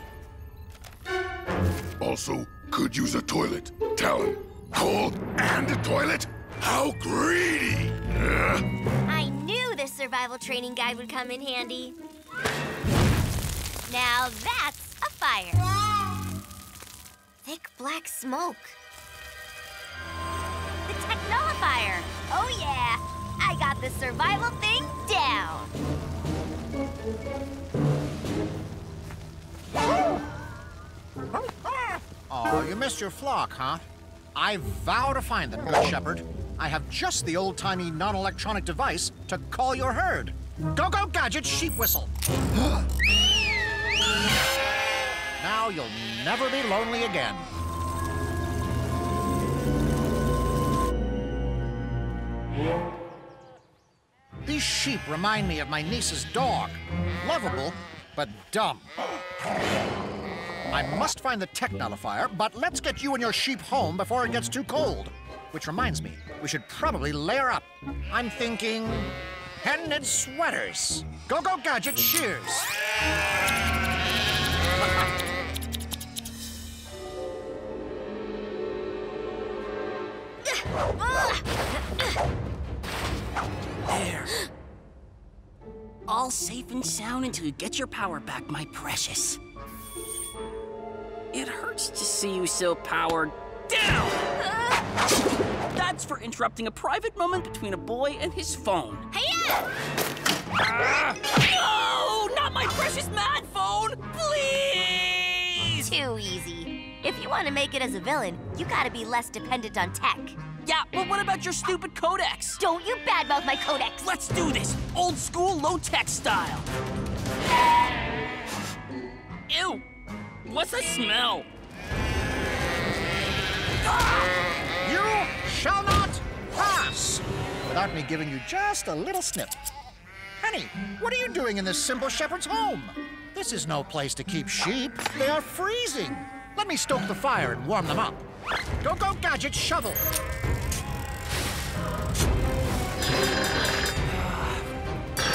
Also, could use a toilet, Talon. Coal and a toilet? How greedy! Uh, I knew this survival training guide would come in handy. Now that's a fire. Thick black smoke. The Tech Nullifier. Oh yeah, I got the survival thing down. Oh, you missed your flock, huh? I vow to find them, good shepherd. I have just the old-timey non-electronic device to call your herd. Go-Go Gadget sheep whistle. now you'll never be lonely again. Sheep remind me of my niece's dog. Lovable, but dumb. I must find the tech nullifier, but let's get you and your sheep home before it gets too cold. Which reminds me, we should probably layer up. I'm thinking hen-knit sweaters. Go-Go Gadget shears. There. All safe and sound until you get your power back, my precious. It hurts to see you so powered down. That's for interrupting a private moment between a boy and his phone. Hey, ah! No, not my precious mad phone, please. Too easy. If you want to make it as a villain, you gotta be less dependent on tech. Yeah, but what about your stupid codex? Don't you badmouth my codex! Let's do this, old school, low tech style. Ew, what's that smell? You shall not pass without me giving you just a little snip. Honey, what are you doing in this simple shepherd's home? This is no place to keep sheep. They are freezing. Let me stoke the fire and warm them up. Don't go, go, gadget, shovel.